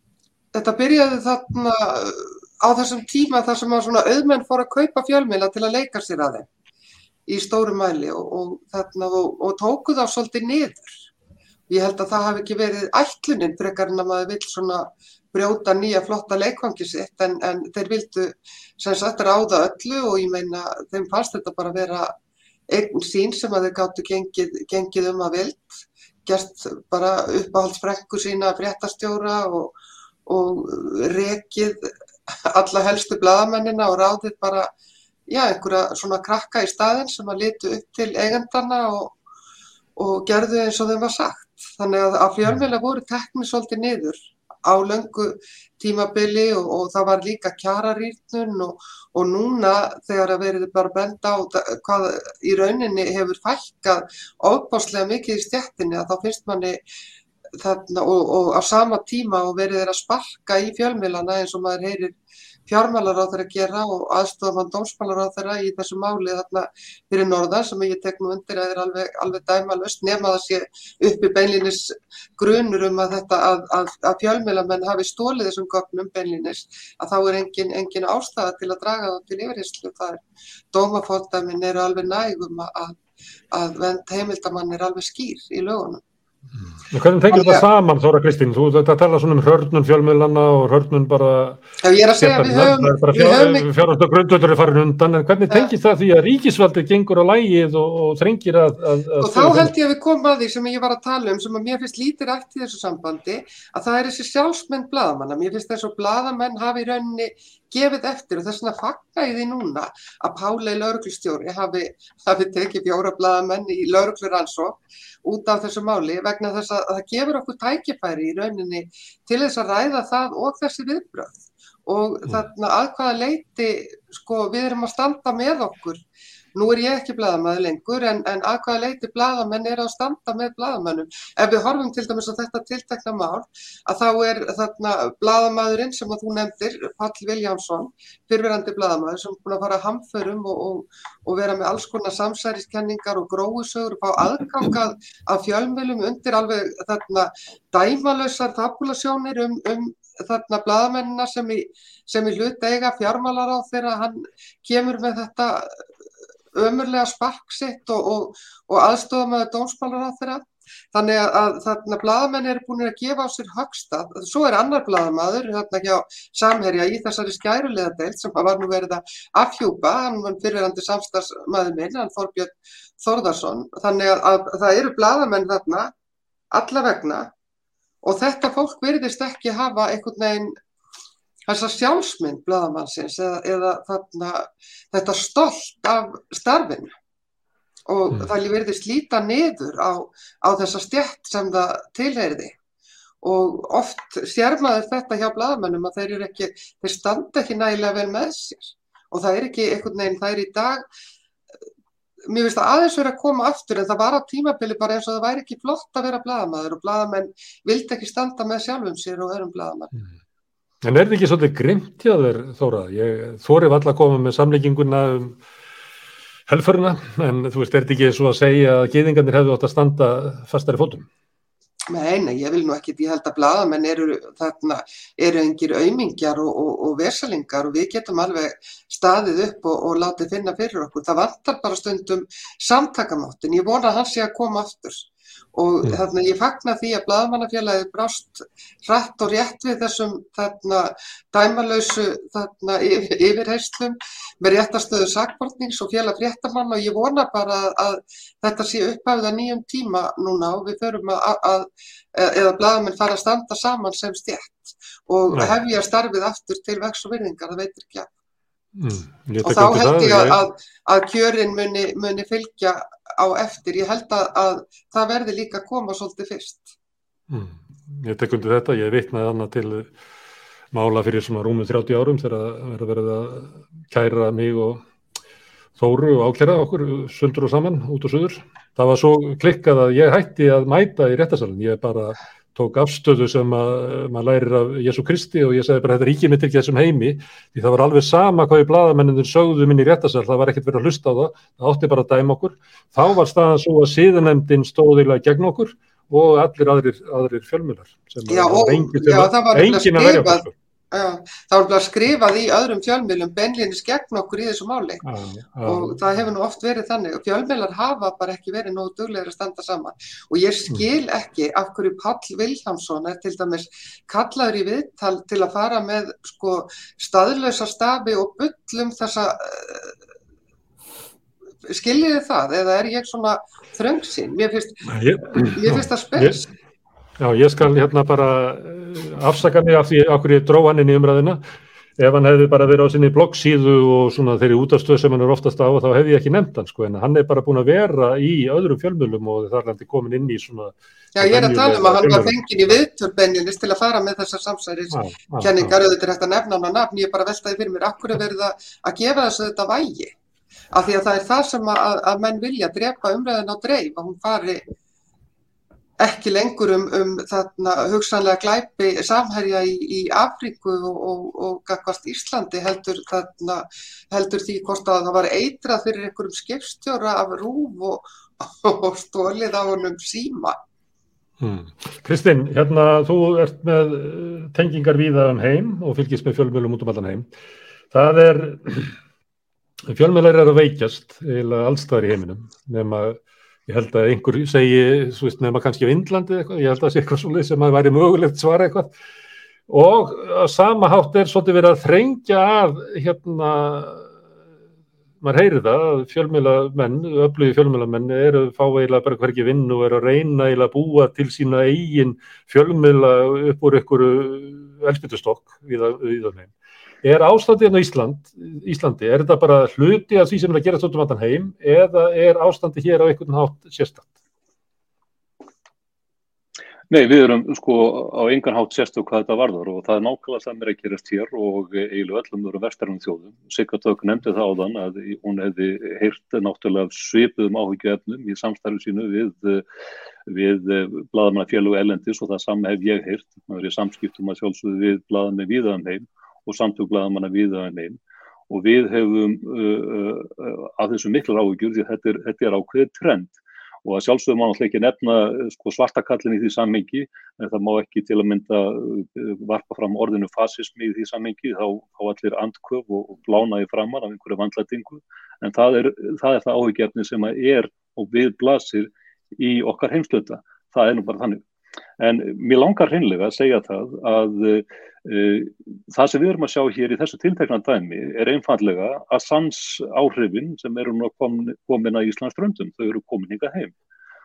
þetta byrjaði þarna á þessum tíma þar sem að auðmenn fór að kaupa fjölmila til að leika sér að þeim í stóru mæli og, og, þarna, og, og tóku þá svolítið niður. Ég held að það hafi ekki verið ætlunin frekar en að maður vil svona brjóta nýja flotta leikvangi sitt en, en þeir vildu sem sagt ráða öllu og ég meina þeim fannst þetta bara vera einn sín sem að þeir gáttu gengið, gengið um að vild, gert bara uppáhaldsfrekku sína fréttastjóra og, og rekið alla helstu bladamennina og ráðið bara, já, einhverja svona krakka í staðin sem að litu upp til eigandarna og, og gerðu eins og þeim var sagt. Þannig að, að fjölmjöla voru teknið svolítið niður á löngu tímabili og, og það var líka kjararýrnun og, og núna þegar að verið bara benda á hvað í rauninni hefur fælkað óbáslega mikið í stjættinni að þá finnst manni þarna og, og á sama tíma og verið er að sparka í fjölmilana eins og maður heyrir fjármálar á þeirra að gera og aðstofamann dómsmálar á þeirra í þessu máli þarna fyrir norðan sem ég tek nú undir að er alveg, alveg dæmalust nema það sé uppi beinlinis grunur um að þetta að, að, að fjölmilamenn hafi stólið þessum gögnum beinlinis að þá er engin, engin ástæða til að draga það til yfirherslu. Það er dómafóldæmin eru alveg nægum að, að heimildamann er alveg skýr í lögunum. Hvernig tengir þetta saman Þóra Kristín? Þú þetta tala svona um hörnun fjölmiðlana og hörnun bara Já, ég er að segja að við höfum fjár, fjárhast og grundvöldur er farin undan en hvernig tengir það því að ríkisvaldið gengur á lægið og, og þrengir að, að, að Og þá held ég að við komum að því sem ég var að tala um sem að mér finnst lítir eftir þessu sambandi að það er þessi sjálfsmenn bladamanna mér finnst þess að bladamenn hafi í rauninni gefið eftir og þess vegna fagna ég því núna að Pálei lauruglustjóri hafi, hafi tekið fjóra bladamenn í laurugluransók út af þessu máli vegna þess að það gefur okkur tækifæri í rauninni til þess að ræða það og þessi viðbröð og mm. þarna að hvaða leiti sko við erum að standa með okkur Nú er ég ekki bladamæður lengur en, en að hvaða leiti bladamenn er að standa með bladamennum. Ef við horfum til dæmis á þetta tiltekna mál að þá er þarna bladamæðurinn sem þú nefndir, Pall Viljánsson, fyrfirandi bladamæður sem er búin að fara að hamförum og, og, og vera með alls konar samsæriskenningar og gróðsögur og fá aðgangað af fjölmjölum undir alveg þarna dæmalösar tabulasjónir um, um þarna bladamennina sem í, sem í hlut eiga fjármálar á þegar hann kemur með þetta ömurlega sparksitt og, og, og aðstofa með dómsmálar á þeirra. Þannig að, að þarna bladamenn eru búin að gefa á sér högstað. Svo er annar bladamadur þarna hjá Samherja í þessari skærulega deilt sem var nú verið að afhjúpa, hann var fyrirhandi samstagsmaður minn, hann Þorbjörn Þorðarsson. Þannig að, að það eru bladamenn þarna allavegna og þetta fólk verðist ekki hafa einhvern veginn þessa sjálfsmynd bladamannsins eða, eða þarna, þetta stolt af starfinu. Og mm. það verði slíta niður á, á þessa stjætt sem það tilheyriði og oft sér maður þetta hjá bladamannum að þeir ekki, þeir standa ekki nægilega vel með sér. Og það er ekki einhvern veginn, er í dag mér finnst það aðeins verið að koma aftur en það var á tímabili bara eins og það væri ekki flott að vera bladamæður og bladamenn vildi ekki standa með sjálfum sér og öðrum bladamann mm. En er þetta ekki svolítið grimt hjá þér Þóra? Ég þórið valla að koma með samlegginguna um helfurina en þú veist, er þetta ekki svo að segja að geðingarnir hefðu átt að standa fastari fótum? Nei, nei, ég vil nú ekki, ég held að bladamenn eru þarna, eru engir auðmingjar og, og, og versalingar og við getum alveg staðið upp og, og látið finna fyrir okkur. Það vantar bara stundum samtakamáttin, ég vona að hann sé að koma aftur og þarna ég fagna því að Blaðmannafélagi brást hratt og rétt við þessum þarna dæmalausu þarna yfirheyslum með réttastöðu sakbortnings og félag fréttamann og ég vona bara að þetta sé upphæfða nýjum tíma núna og við förum að, að eða Blaðamenn fara að standa saman sem stjætt og ja. hefja starfið aftur til vex og virðingar, það veitir ekki að. Mm, og þá held ég að, að, að kjörin muni, muni fylgja á eftir. Ég held að, að það verði líka að koma svolítið fyrst. Mm, ég tek undir þetta. Ég vitnaði annað til mála fyrir svona rúmum 30 árum þegar verða verið að kæra mig og Þóru og ákjæra okkur sundur og saman út og söður. Það var svo klikkað að ég hætti að mæta í réttasalinn. Ég bara tók afstöðu sem að maður lærir af Jésu Kristi og ég segði bara þetta er ekki mitt ekki þessum heimi því það var alveg sama hvað í bladamenninir sögðu minni í réttasal, það var ekkert verið að hlusta á það, það átti bara að dæma okkur. Þá var staðan svo að síðanemdin stóðilega gegn okkur og allir aðrir, aðrir fjölmjölar sem já, og, engin, já, engin að verja okkur. Það var bara skrifað í öðrum fjölmjölum benlinis gegn okkur í þessu máli. Já, já. og það hefur nú oft verið þannig. Og fjölmjölar hafa bara ekki verið nógu duglegir að standa saman. Og ég skil ekki af hverju Pall Viljámsson er til dæmis kallaður í viðtal til að fara með sko staðlösa stafi og byllum þessa uh, skiljiði það? Eða er ég svona þröngsinn mér finnst, það spils Já, ég skal hérna bara eh, afsaka mig af því okkur ég dró hann inn í umræðina. Ef hann hefði bara verið á sinni bloggsíðu og svona þeirri útastöð sem hann er oftast á þá hefði ég ekki nefnt hann sko en hann er bara búin að vera í öðrum fjölmjölum og þar hann komin inn í svona... Já, ég er að tala um að hann var fengin í viðtörbenninis til að fara með þessar samsæriskenningar auðvitað eftir að nefna hann að nafn. Ég er bara veltaði fyrir mér, akkur er verið að gefa þessu þetta vægi? Af því að það er það sem að, að menn vilja drepa umræðin á dreif, að hún fari ekki lengur um, um þarna hugsanlega glæpi samhærja í, í Afríku og, og, og gagvast Íslandi heldur, þarna, heldur því hvort að það var eitrað fyrir einhverjum skipstjóra af rúf og, og stólið á honum síma. Hmm. Kristinn, hérna þú ert með eh, tengingar víða um heim og fylgist með fjölmjölum út um allan heim. Það er, fjölmjölar er að veikjast eða allstæðar í heiminum nema Ég held að einhver segi, svo veist, nefna kannski á Indlandi eitthvað, ég held að það sé eitthvað svolítið sem að væri mögulegt svara eitthvað og að sama hátt er svolítið verið að þrengja að hérna, maður heyri það að fjölmjölamenn, öflugi fjölmjölamenn eru fá eiginlega bara hverki vinn og eru að reyna eiginlega að búa til sína eigin fjölmjöla upp úr einhverju elspytustokk við það meðin. Er ástandið hérna á Ísland, Íslandi, er þetta bara hluti af því sem er að gera svolítið um allan heim eða er ástandið hér á einhvern hátt sérstaklega? Nei, við erum sko á engan hátt sérstöku hvað þetta varður og það er nákvæmlega það mér að gerast hér og eiginlega öllum eru vestarinn þjóðum. Sigurðauk nefndi það á þann að hún hefði heyrt náttúrulega svipuðum áhyggjöfnum í samstæðu sínu við, við bladamannafélag elendis og það samme hef ég heyrt. Það er í samskiptum að sjálfsögðu við bladamenn viðaðan heim og samtöklaðum hana við það einn og við hefum uh, uh, að þessu miklar áhugjur því þetta er, þetta er ákveðið trend. Og að sjálfsögum má náttúrulega ekki nefna sko, svartakallin í því sammengi en það má ekki til að mynda varpa fram orðinu fasismi í því sammengi þá, þá allir andköf og, og blánaði framar af einhverju vandlætingu. En það er það, það áhugjefni sem er og við blasir í okkar heimstöta það er nú bara þannig En mér langar hreinlega að segja það að uh, það sem við erum að sjá hér í þessu tiltekna dæmi er einfallega að sans áhrifin sem eru nú komin, komin að Íslands ströndum, þau eru komin hinga heim.